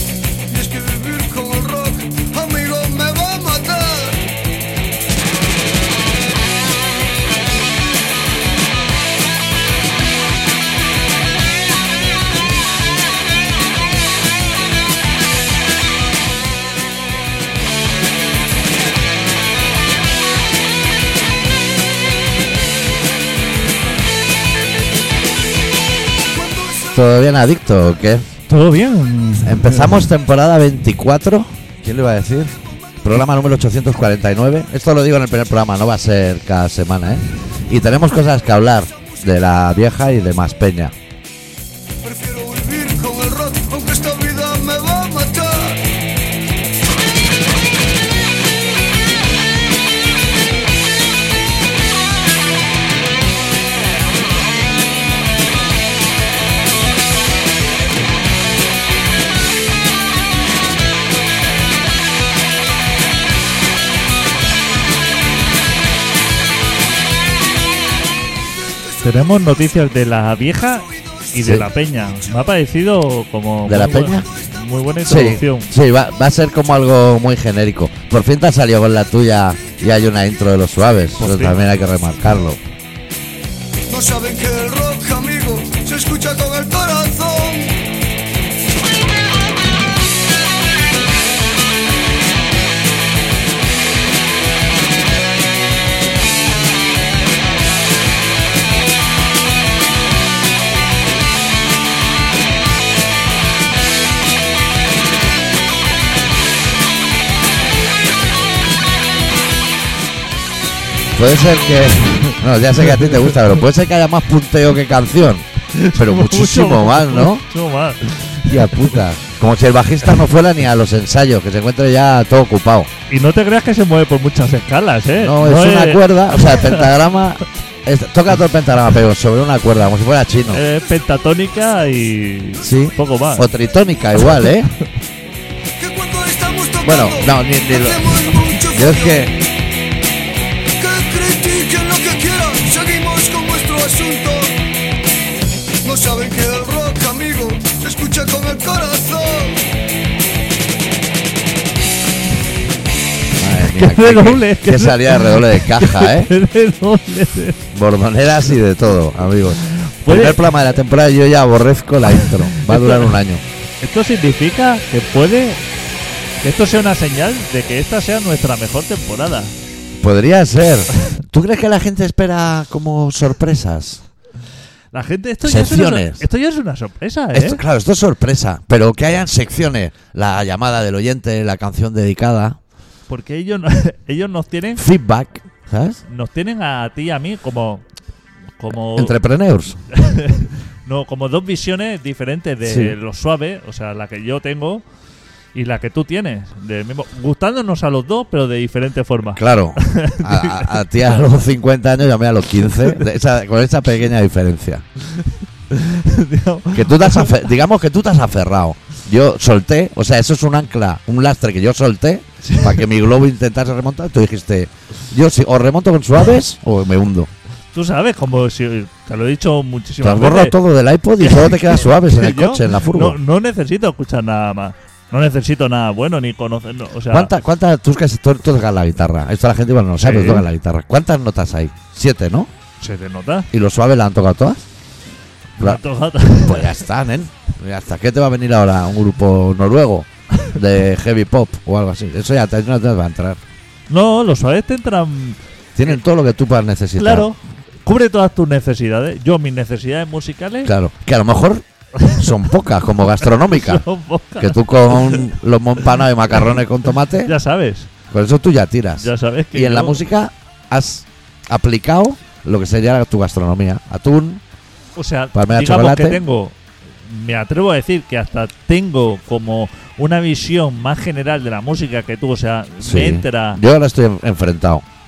Y es que vivir con el rock Amigo me va a matar Cuando se ¿Todo bien adicto o qué? Todo bien. Empezamos temporada 24. ¿Quién le iba a decir? Programa número 849. Esto lo digo en el primer programa, no va a ser cada semana, ¿eh? Y tenemos cosas que hablar de la vieja y de más peña. Prefiero vivir con el rock Aunque esta vida me va a matar Tenemos noticias de la vieja y de Sí. la peña. Me ha parecido como. ¿De la muy buena- Muy buena introducción. sí va, va a ser como algo muy genérico. Por fin te ha salido con la tuya y hay una intro de los suaves. Por Eso fin. también hay que remarcarlo. No saben que el rock amigo Se escucha con el corazón Puede ser que. No, ya sé que a ti te gusta, pero puede ser que haya más punteo que canción. Pero muchísimo Mucho- más, ¿no? Mucho más. Tía puta. Como si el bajista no fuera ni a los ensayos, que se encuentre ya todo ocupado. Y no te creas que se mueve por muchas escalas, ¿eh? No, es una es- cuerda, o sea, el pentagrama. es- toca todo el pentagrama, pero sobre una cuerda, como si fuera chino. Es pentatónica y. Sí. Eh, Poco más. O tritónica, igual, ¿eh? Que cuando estamos tocando Bueno, no, ni- ni lo- Hacemos mucho Yo es frío. que. Que critiquen lo que quieran, seguimos con nuestro asunto. No saben que el rock, amigo, se escucha con el corazón. Madre Que mía, es de doble, que que es- salía de redoble de caja, ¿eh? Es de doble. Bordoneras y de todo, amigos. Puede- Primer programa de la temporada yo ya aborrezco la intro. Va a durar un año. Esto significa que puede. Que esto sea una señal de que esta sea nuestra mejor temporada. Podría ser. ¿Tú crees que la gente espera como sorpresas? La gente, esto ya, es una, Secciones. esto ya es una sorpresa, ¿eh? Esto- claro, esto es sorpresa, pero que hayan secciones. La llamada del oyente, la canción dedicada, Porque ellos, no- ellos nos tienen feedback, ¿sabes? nos tienen a ti y a mí como como Entrepreneurs. no como dos visiones diferentes de Sí. lo suave o sea la que yo tengo y la que tú tienes del mismo gustándonos a los dos pero de diferentes formas Claro. A, a- a ti a los 50 años y a mí a los 15, de esa- con esa pequeña diferencia. Tío, Que tú te has afe- digamos que tú te has aferrado. Yo solté, o sea, eso es un ancla, un lastre que yo solté para que mi globo intentase remontar. Tú dijiste, yo si o remonto con suaves o me hundo. tú sabes como si te lo he dicho Te muchísimas has borrado veces, todo del iPod y todo te queda suaves en el yo coche, en la furgo. no, no necesito escuchar nada más no necesito nada bueno ni conocer no, o sea ¿Cuántas, cuántas, tú, casi to- tú tocas la guitarra? Esto la gente, bueno, no sabe, Sí. toca la guitarra. ¿Cuántas notas hay? Siete, ¿no? se te nota ¿Y los suaves la han tocado todas? Claro. Pues ya están, ¿eh? ¿Y ¿Hasta qué te va a venir ahora un grupo noruego de heavy pop o algo así? Eso ya te, no te va a entrar. no los suaves te entran Tienen todo lo que tú puedas necesitar. claro cubre todas tus necesidades yo mis necesidades musicales Claro. Que a lo mejor son pocas, como gastronómicas. son pocas. Que tú con los mompanados y macarrones con tomate, Ya sabes, con eso tú ya tiras. ya sabes que Y en la yo- música has aplicado lo que sería tu gastronomía. Atún, o sea, palmera digamos de chocolate. que tengo, me atrevo a decir que hasta tengo como una visión más general de la música que tú, o sea, Sí. me entra, Yo ahora estoy en- enfrentado.